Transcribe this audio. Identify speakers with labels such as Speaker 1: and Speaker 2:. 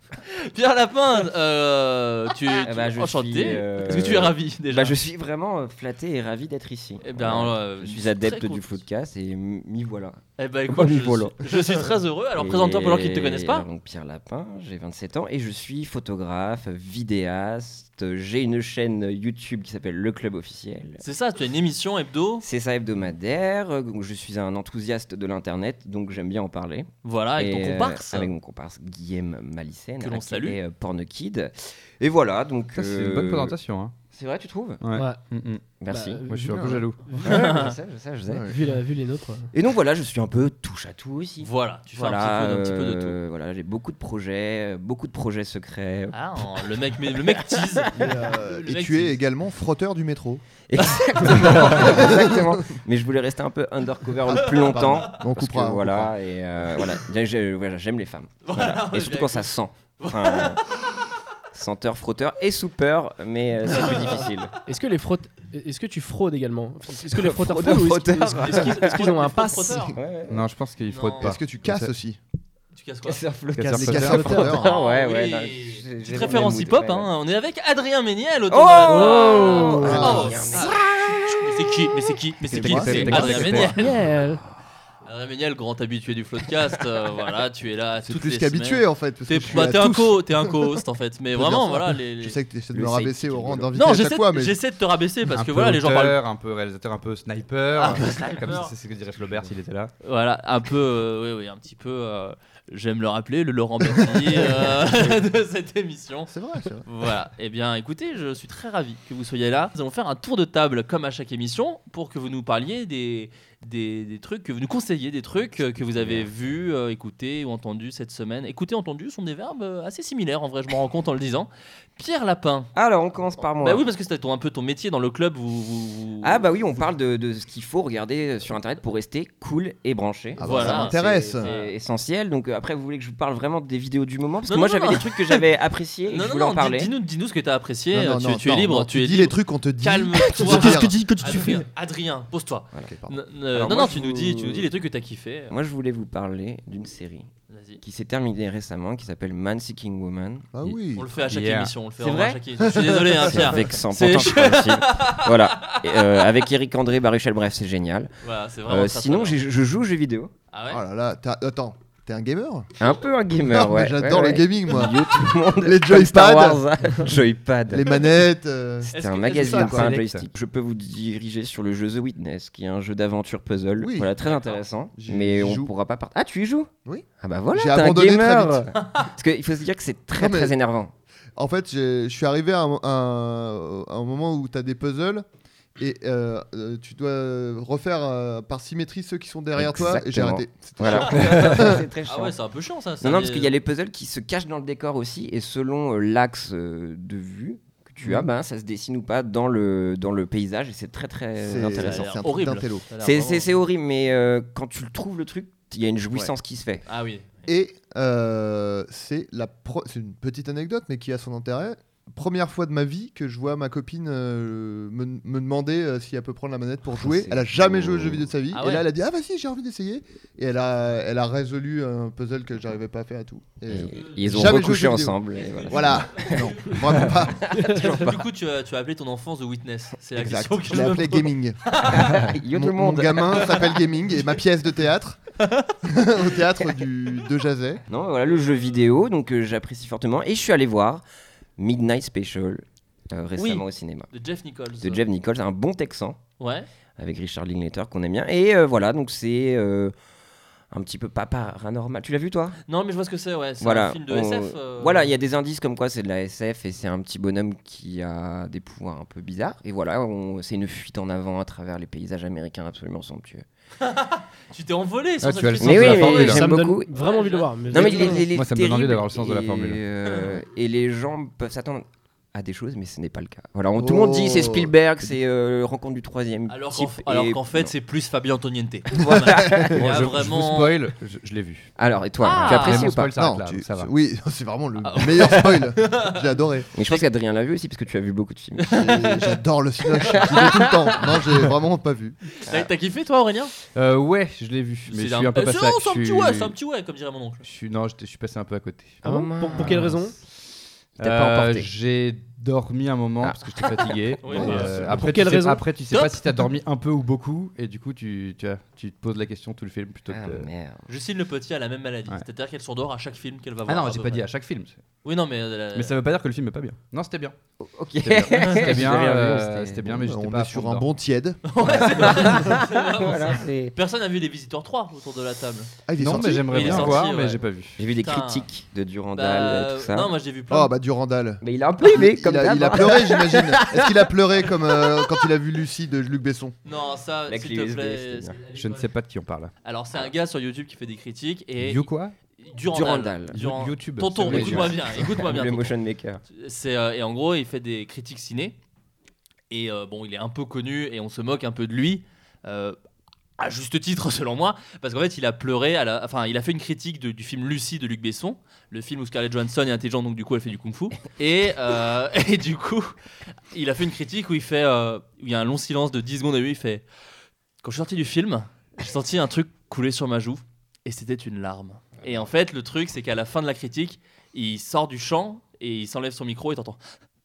Speaker 1: Pierre Lapin, euh, tu es
Speaker 2: Eh ben, je
Speaker 1: enchanté.
Speaker 2: suis, euh,
Speaker 1: Est-ce que tu es ravi déjà
Speaker 2: Bah, je suis vraiment euh, flatté et ravi d'être ici.
Speaker 1: Eh ben,
Speaker 2: Voilà.
Speaker 1: euh,
Speaker 2: je
Speaker 1: je suis
Speaker 2: suis adepte
Speaker 1: très
Speaker 2: du
Speaker 1: content.
Speaker 2: podcast et m- m'y voilà.
Speaker 1: Eh ben,
Speaker 2: Moi,
Speaker 1: écoute, je,
Speaker 2: je suis polo.
Speaker 1: suis- je suis très heureux. Alors présente-toi pour les gens qui ne te connaissent pas.
Speaker 2: Donc Pierre Lapin, j'ai 27 ans et je suis photographe, vidéaste. J'ai une chaîne YouTube qui s'appelle Le Club Officiel.
Speaker 1: C'est ça, tu as une émission hebdo.
Speaker 2: C'est ça hebdomadaire. euh, Je suis un enthousiaste de l'internet, donc j'aime bien en parler.
Speaker 1: Voilà, Ah, avec
Speaker 2: Et,
Speaker 1: ton
Speaker 2: euh,
Speaker 1: comparse.
Speaker 2: Avec mon comparse Guillaume Malicène,
Speaker 1: Que l'on
Speaker 2: aka,
Speaker 1: salue.
Speaker 2: euh, Pornokid. Et voilà, donc.
Speaker 3: Ça, C'est une
Speaker 2: euh,
Speaker 3: bonne présentation. Hein.
Speaker 2: C'est vrai, tu trouves
Speaker 3: Ouais.
Speaker 4: Ouais.
Speaker 3: Mm, mm.
Speaker 2: Merci.
Speaker 4: Bah,
Speaker 3: Moi, je suis
Speaker 4: vu-
Speaker 3: un peu jaloux.
Speaker 2: Ouais, je sais, je sais, je sais.
Speaker 4: Vu, la- vu les nôtres.
Speaker 2: Et donc voilà, je suis un peu touche à tout aussi.
Speaker 1: Voilà, tu fais
Speaker 2: Voilà,
Speaker 1: un, petit peu, un petit peu de tout.
Speaker 2: euh, Voilà, j'ai beaucoup de projets, euh, beaucoup de projets secrets.
Speaker 1: Ah, le mec, mais le mec tease.
Speaker 5: Et, euh,
Speaker 1: Le
Speaker 5: et
Speaker 1: mec
Speaker 5: tu
Speaker 1: qui-
Speaker 5: es également frotteur du métro.
Speaker 2: Exactement, exactement. Mais je voulais rester un peu undercover le plus longtemps.
Speaker 5: On
Speaker 2: parce que
Speaker 5: coupera. on coupera.
Speaker 2: voilà, et euh, voilà. J'ai- j'ai- voilà, j'aime les femmes.
Speaker 1: Voilà,
Speaker 2: Voilà.
Speaker 1: j'ai
Speaker 2: Et surtout quand ça sent. Enfin, euh, senteur, frotteur et soupeur, mais euh, c'est plus difficile.
Speaker 4: Est-ce que les frottes. Est-ce que tu fraudes également Est-ce que les frotteurs
Speaker 2: Fraudeur,
Speaker 4: fraudent ou est-ce qu'ils-
Speaker 2: frotteur.
Speaker 4: est-ce qu'ils est-ce qu'ils ont un
Speaker 1: Les fraudes
Speaker 4: pass
Speaker 1: fraudeurs.
Speaker 3: Non, je pense qu'il
Speaker 1: Non.
Speaker 3: fraude pas.
Speaker 5: Est-ce que
Speaker 1: Bah,
Speaker 5: tu casses
Speaker 3: Ça-
Speaker 5: aussi
Speaker 1: Tu casses quoi
Speaker 2: flotteur.
Speaker 3: Casseur
Speaker 5: Les
Speaker 3: frotteur.
Speaker 5: casseurs
Speaker 4: frotteur.
Speaker 5: frotteurs. hein.
Speaker 2: Ah ouais,
Speaker 1: oui.
Speaker 2: ouais, non, j'ai- j'ai
Speaker 1: Petite
Speaker 2: vraiment
Speaker 1: référence
Speaker 2: le mood,
Speaker 1: hip-hop,
Speaker 2: ouais,
Speaker 1: hein. on est avec Adrien Méniel.
Speaker 2: Oh
Speaker 4: Oh
Speaker 5: Ah.
Speaker 1: Mais c'est qui Mais c'est qui Mais c'est
Speaker 3: C'est
Speaker 1: qui
Speaker 5: moi,
Speaker 1: C'est
Speaker 5: c'était
Speaker 1: Adrien
Speaker 3: moi.
Speaker 1: Méniel.
Speaker 4: Miel.
Speaker 1: Adrien Méniel, grand habitué du Floodcast. euh, voilà, tu es là.
Speaker 5: C'est
Speaker 1: toutes
Speaker 5: plus
Speaker 1: les
Speaker 5: qu'habitué
Speaker 1: semaines.
Speaker 5: en fait. parce que
Speaker 1: T'es
Speaker 5: je suis
Speaker 1: bah,
Speaker 5: à
Speaker 1: t'es un
Speaker 5: tous.
Speaker 1: co, t'es un co-host en fait. Mais
Speaker 5: Faut dire
Speaker 1: vraiment,
Speaker 5: ça.
Speaker 1: voilà. les- les-
Speaker 5: Je sais que t'essaies de
Speaker 2: Le
Speaker 5: me rabaisser
Speaker 2: sidekick
Speaker 5: au rang
Speaker 2: rigolo.
Speaker 5: d'invité
Speaker 1: Non,
Speaker 5: à chaque
Speaker 1: j'essaie
Speaker 5: fois, mais
Speaker 1: j'essaie de te rabaisser parce
Speaker 3: Un
Speaker 1: que
Speaker 3: peu
Speaker 1: voilà, les gens parlent.
Speaker 3: auteur, Un peu réalisateur, un peu sniper.
Speaker 1: Un peu sniper.
Speaker 3: Comme ça, c'est ce que dirait Flaubert s'il était là.
Speaker 1: Voilà, un peu, euh, oui, oui, un petit peu. euh, J'aime le rappeler, le Laurent Berti euh, de cette émission.
Speaker 5: c'est vrai. c'est vrai.
Speaker 1: Voilà, eh bien écoutez, je suis très ravi que vous soyez là. Nous allons faire un tour de table comme à chaque émission pour que vous nous parliez des, des, des trucs, que vous nous conseillez, des trucs euh, que vous avez vus, euh, écoutés ou entendus cette semaine. Écouter, entendu sont des verbes euh, assez similaires, en vrai, je m'en rends compte en le disant. Pierre Lapin.
Speaker 2: Alors, on commence par moi.
Speaker 1: Bah oui, parce que c'était ton- un peu ton métier dans le club. Vous, vous- vous-
Speaker 2: Ah
Speaker 5: euh,
Speaker 2: bah oui, on parle de, de ce qu'il faut regarder euh, sur internet pour rester cool et branché.
Speaker 5: Ah bah,
Speaker 1: Voilà.
Speaker 5: ça m'intéresse.
Speaker 2: C'est- C'est essentiel. Donc euh, après, vous voulez que je vous parle vraiment des vidéos du moment parce que
Speaker 1: Non,
Speaker 2: moi
Speaker 1: non,
Speaker 2: j'avais
Speaker 1: non.
Speaker 2: des trucs que j'avais appréciés et
Speaker 1: Non,
Speaker 2: je
Speaker 1: non,
Speaker 2: voulais
Speaker 1: non,
Speaker 2: en parler.
Speaker 1: dis- dis-nous dis-nous ce que t'as apprécié.
Speaker 5: Non, non,
Speaker 1: Eh, tu,
Speaker 5: non,
Speaker 1: tu es
Speaker 5: non,
Speaker 1: libre.
Speaker 5: non,
Speaker 1: tu, es
Speaker 5: dis
Speaker 1: libre.
Speaker 5: les trucs qu'on te dit.
Speaker 1: Calme-toi. Bah
Speaker 5: Qu'est-ce que
Speaker 4: dis, que tu fais
Speaker 1: Adrien, Adrien, pose-toi.
Speaker 5: Ok, pardon.
Speaker 1: N- euh,
Speaker 2: Alors
Speaker 1: non,
Speaker 2: moi,
Speaker 1: non,
Speaker 2: je
Speaker 1: tu
Speaker 2: vous-
Speaker 1: nous dis, tu nous dis les trucs que t'as kiffé.
Speaker 2: Moi, je voulais vous parler d'une série
Speaker 1: Vas-y.
Speaker 2: qui s'est terminée récemment, qui s'appelle Man Seeking Woman.
Speaker 5: Ah oui.
Speaker 1: On le fait à chaque
Speaker 3: Yeah.
Speaker 1: émission. On le fait
Speaker 2: C'est
Speaker 1: vraiment
Speaker 2: vrai
Speaker 1: à chaque émission. Je suis désolé, hein,
Speaker 2: C'est
Speaker 1: Pierre.
Speaker 2: vexant.
Speaker 1: C'est-
Speaker 2: Pourtant, c'est pas possible. voilà. Et, euh, avec Eric André, Baruchel, bref, c'est génial.
Speaker 1: Voilà, c'est
Speaker 2: Euh,
Speaker 1: vraiment. très, très
Speaker 2: sinon,
Speaker 1: bien.
Speaker 2: j'ai- je joue aux jeux vidéo.
Speaker 1: Ah ouais.
Speaker 5: Oh là là, t'as- attends, t'es un gamer
Speaker 2: Un peu un
Speaker 5: Ah,
Speaker 2: gamer,
Speaker 5: bah,
Speaker 2: ouais.
Speaker 5: J'adore
Speaker 2: ouais,
Speaker 5: le
Speaker 2: ouais.
Speaker 5: gaming, moi.
Speaker 2: Yo, tout le monde.
Speaker 5: Les
Speaker 2: Comme Star
Speaker 5: joypads,
Speaker 2: Wars, Joypad.
Speaker 5: les manettes. euh,
Speaker 1: Est-ce
Speaker 2: C'était
Speaker 1: que-
Speaker 2: un
Speaker 1: est-ce
Speaker 2: magazine,
Speaker 1: que-
Speaker 2: pas un
Speaker 3: Select.
Speaker 2: joystick. Je peux vous diriger sur le jeu The Witness, qui est un jeu d'aventure puzzle.
Speaker 5: Oui.
Speaker 2: Voilà, très intéressant.
Speaker 5: J'y-
Speaker 2: Mais
Speaker 5: j'y
Speaker 2: on
Speaker 5: joue.
Speaker 2: pourra pas partir. Ah, tu y joues
Speaker 5: Oui.
Speaker 2: Ah bah voilà,
Speaker 5: J'ai
Speaker 2: t'es un
Speaker 5: abandonné très
Speaker 2: gamer.
Speaker 5: vite.
Speaker 2: Parce qu'il faut se dire que c'est très
Speaker 5: Non, mais-
Speaker 2: très énervant.
Speaker 5: En fait, j'ai- je suis arrivé à un, à- à un moment où t'as des puzzles et euh, euh, tu dois refaire euh, par symétrie ceux qui sont derrière toi. Et j'ai
Speaker 2: Exactement.
Speaker 5: arrêté. C'était
Speaker 2: Voilà.
Speaker 5: chiant.
Speaker 2: c'est très chiant.
Speaker 1: Ah ouais, c'est un peu chiant ça. ça
Speaker 2: Non, non,
Speaker 1: des-
Speaker 2: parce qu'il y a les puzzles qui se cachent dans le décor aussi, et selon euh, l'axe euh, de vue que
Speaker 5: Mm.
Speaker 2: tu as, ben, ça se dessine ou pas dans le, dans le paysage, et c'est très très
Speaker 5: C'est
Speaker 2: intéressant.
Speaker 1: Ça a l'air
Speaker 5: C'est un truc
Speaker 1: horrible.
Speaker 5: d'intello.
Speaker 1: Ça a l'air
Speaker 2: C'est-
Speaker 1: vraiment-
Speaker 2: C'est c'est horrible, mais euh, quand tu le trouves le truc, il y a une jouissance qui se fait.
Speaker 1: Ah oui.
Speaker 5: Et euh, c'est la pro- c'est une petite anecdote, mais qui a son intérêt. Première fois de ma vie que je vois ma copine euh, me, me demander euh, si elle peut prendre la manette pour
Speaker 2: Ah,
Speaker 5: jouer.
Speaker 2: c'est
Speaker 5: Elle a jamais
Speaker 2: beau.
Speaker 5: joué aux jeux vidéo de sa vie.
Speaker 1: Ah
Speaker 5: Et
Speaker 1: ouais.
Speaker 5: là, elle a dit Ah, bah si, j'ai envie d'essayer. Et elle a, elle a résolu un puzzle que j'arrivais pas à faire et tout. Et-
Speaker 2: Et ils ont
Speaker 5: Jamais joué aux
Speaker 2: recouché
Speaker 5: jeux vidéo.
Speaker 2: ensemble. et voilà.
Speaker 5: Voilà. non, vraiment pas.
Speaker 1: Du coup, tu as, tu as appelé ton enfance The Witness. C'est la
Speaker 5: Exact.
Speaker 1: question que
Speaker 5: Je
Speaker 1: je
Speaker 5: l'ai
Speaker 1: me
Speaker 5: appelé
Speaker 1: pose.
Speaker 5: Gaming.
Speaker 2: Yo tout
Speaker 5: Mon,
Speaker 2: le
Speaker 5: mon
Speaker 2: monde.
Speaker 5: gamin s'appelle Gaming et ma pièce de théâtre au théâtre du, de Jazet.
Speaker 2: Non, voilà le jeu vidéo, donc euh, j'apprécie fortement. Et je suis allé voir Midnight Special euh, récemment au cinéma
Speaker 1: De Jeff Nichols.
Speaker 2: de Jeff Nichols, un bon Texan
Speaker 1: Ouais.
Speaker 2: avec Richard Linklater qu'on aime bien. Et euh, voilà, donc c'est euh, un petit peu pas paranormal. Tu l'as vu toi
Speaker 1: Non, mais je vois ce que c'est, ouais. C'est
Speaker 2: Voilà,
Speaker 1: un film de
Speaker 2: on-
Speaker 1: SF. euh,
Speaker 2: Voilà, il y a des indices comme quoi c'est de la SF et c'est un petit bonhomme qui a des pouvoirs un peu bizarres. Et voilà, on- c'est une fuite en avant à travers les paysages américains absolument somptueux.
Speaker 1: Tu t'es envolé sur
Speaker 3: Ah,
Speaker 1: cette
Speaker 3: tu as le
Speaker 1: question.
Speaker 3: sens
Speaker 2: Mais
Speaker 3: de
Speaker 2: oui,
Speaker 3: la
Speaker 2: mais
Speaker 3: formule.
Speaker 2: j'aime
Speaker 4: Ça me donne
Speaker 2: beaucoup.
Speaker 4: vraiment envie de le voir. mais
Speaker 2: Non mais
Speaker 4: j'ai-
Speaker 2: il est, il est
Speaker 3: Moi, ça me donne envie
Speaker 2: terrible
Speaker 3: d'avoir le sens de la
Speaker 2: et,
Speaker 3: formule.
Speaker 1: Ah.
Speaker 2: euh, et les gens peuvent s'attendre à des choses, mais ce n'est pas le cas. Voilà, on- tout le monde dit
Speaker 5: Oh.
Speaker 2: c'est Spielberg, c'est euh, Rencontre du troisième
Speaker 1: Alors qu'en
Speaker 2: type.
Speaker 1: f- alors
Speaker 2: et-
Speaker 1: qu'en fait,
Speaker 2: non.
Speaker 1: c'est plus Fabien Antoniente.
Speaker 2: Voilà.
Speaker 1: Il y
Speaker 3: Bon,
Speaker 1: a
Speaker 3: je, je vous
Speaker 1: vraiment.
Speaker 3: spoil, je, je l'ai vu.
Speaker 2: Alors et toi,
Speaker 1: Ah.
Speaker 2: tu
Speaker 3: Après,
Speaker 2: apprécies
Speaker 3: mon
Speaker 2: ou pas
Speaker 3: spoil s'arrête
Speaker 5: Non,
Speaker 3: là,
Speaker 5: tu-
Speaker 3: donc ça va.
Speaker 5: Oui, c'est vraiment le meilleur spoil. J'ai adoré.
Speaker 2: Mais je pense qu'Adrien l'a vu aussi parce que tu as vu beaucoup de films.
Speaker 5: J'ai- J'adore le cinoche. Je le dis tout le temps. Non, j'ai vraiment pas vu.
Speaker 1: T'as t'as kiffé, toi, Aurélien
Speaker 3: Euh, ouais, je l'ai vu, mais je suis un peu
Speaker 1: euh,
Speaker 3: passé
Speaker 1: c'est-
Speaker 3: à
Speaker 1: oh, C'est un
Speaker 3: je
Speaker 1: petit
Speaker 3: suis-
Speaker 1: ouais, c'est un petit ouais, comme dirait mon oncle.
Speaker 3: je suis- Non, j'étais- je suis passé un peu à côté.
Speaker 4: Ah bon pour, pour quelle raison
Speaker 2: Il t'a pas
Speaker 3: Euh,
Speaker 2: emporté.
Speaker 3: J'ai dormi un moment
Speaker 2: Ah.
Speaker 3: parce que j'étais fatigué.
Speaker 1: Oui,
Speaker 3: Euh,
Speaker 1: bah,
Speaker 4: c'est-
Speaker 3: après,
Speaker 4: pour
Speaker 3: tu
Speaker 4: quelle
Speaker 3: sais-
Speaker 4: raison
Speaker 3: Après, tu sais
Speaker 1: Top.
Speaker 3: pas si t'as dormi un peu ou beaucoup, et du coup, tu, tu, as- tu te poses la question tout le film plutôt
Speaker 2: Ah
Speaker 3: que. de-
Speaker 2: merde.
Speaker 1: Justine Le Petit a la même maladie.
Speaker 3: Ouais.
Speaker 1: C'est-à-dire qu'elle s'endort à chaque film qu'elle va
Speaker 3: Ah
Speaker 1: voir.
Speaker 3: non,
Speaker 1: à
Speaker 3: j'ai
Speaker 1: peu
Speaker 3: pas dit
Speaker 1: près.
Speaker 3: à chaque film.
Speaker 1: Oui, non, mais. euh,
Speaker 3: Mais ça veut pas dire que le film est pas bien. Non, c'était bien.
Speaker 2: Oh, Ok.
Speaker 3: C'était bien,
Speaker 2: J'ai
Speaker 3: c'était bien,
Speaker 2: rien vu,
Speaker 3: euh,
Speaker 2: c'était-
Speaker 3: c'était bien, mais j'étais
Speaker 5: On
Speaker 3: pas à
Speaker 5: est
Speaker 3: fond
Speaker 5: sur un
Speaker 3: dedans.
Speaker 5: bon tiède.
Speaker 2: Voilà, c'est-
Speaker 1: Personne n'a vu Les Visiteurs 3 autour de la table.
Speaker 5: Ah, il est
Speaker 3: Non,
Speaker 5: sorti
Speaker 3: mais j'aimerais
Speaker 1: Il est
Speaker 3: bien
Speaker 1: sorti,
Speaker 3: voir,
Speaker 1: ouais.
Speaker 3: mais j'ai pas vu.
Speaker 2: J'ai vu des
Speaker 1: Putain.
Speaker 2: critiques de Durandal
Speaker 1: Bah,
Speaker 2: et tout ça.
Speaker 1: Non, moi j'ai vu plein.
Speaker 5: Oh, bah Durandal.
Speaker 2: Mais il a un peu aimé
Speaker 5: Il
Speaker 2: comme
Speaker 5: a,
Speaker 2: d'hab,
Speaker 5: il a
Speaker 2: hein.
Speaker 5: pleuré, j'imagine. Est-ce qu'il a pleuré comme euh, quand il a vu Lucie de Luc Besson
Speaker 1: Non, ça,
Speaker 2: La
Speaker 1: s'il
Speaker 2: clé
Speaker 1: te
Speaker 2: USB,
Speaker 1: plaît.
Speaker 2: c'était
Speaker 1: c'est-
Speaker 3: Je ne sais pas de qui on parle.
Speaker 1: Alors, c'est un gars sur YouTube qui fait des critiques et.
Speaker 3: You quoi
Speaker 1: Durandal.
Speaker 2: Durandal.
Speaker 1: Durand-
Speaker 3: YouTube, c'est
Speaker 1: Tonton,
Speaker 3: vrai,
Speaker 1: écoute-moi
Speaker 3: YouTube.
Speaker 1: bien, écoute-moi bien.
Speaker 2: le
Speaker 1: tonton.
Speaker 2: motion maker.
Speaker 1: C'est, euh, et en gros, il fait des critiques ciné. Et euh, bon, il est un peu connu et on se moque un peu de lui. euh, à juste titre, selon moi. Parce qu'en fait, il a pleuré. À la... Enfin, il a fait une critique de- du film Lucie de Luc Besson. Le film où Scarlett Johansson est intelligente, donc du coup, elle fait du kung-fu. Et, euh, et du coup, il a fait une critique où il fait. euh, où il y a un long silence de 10 secondes et lui, il fait. Quand je suis sorti du film, j'ai senti un truc couler sur ma joue. Et c'était une larme. Et en fait, le truc, c'est qu'à la fin de la critique, il sort du champ et il s'enlève son micro et t'entends.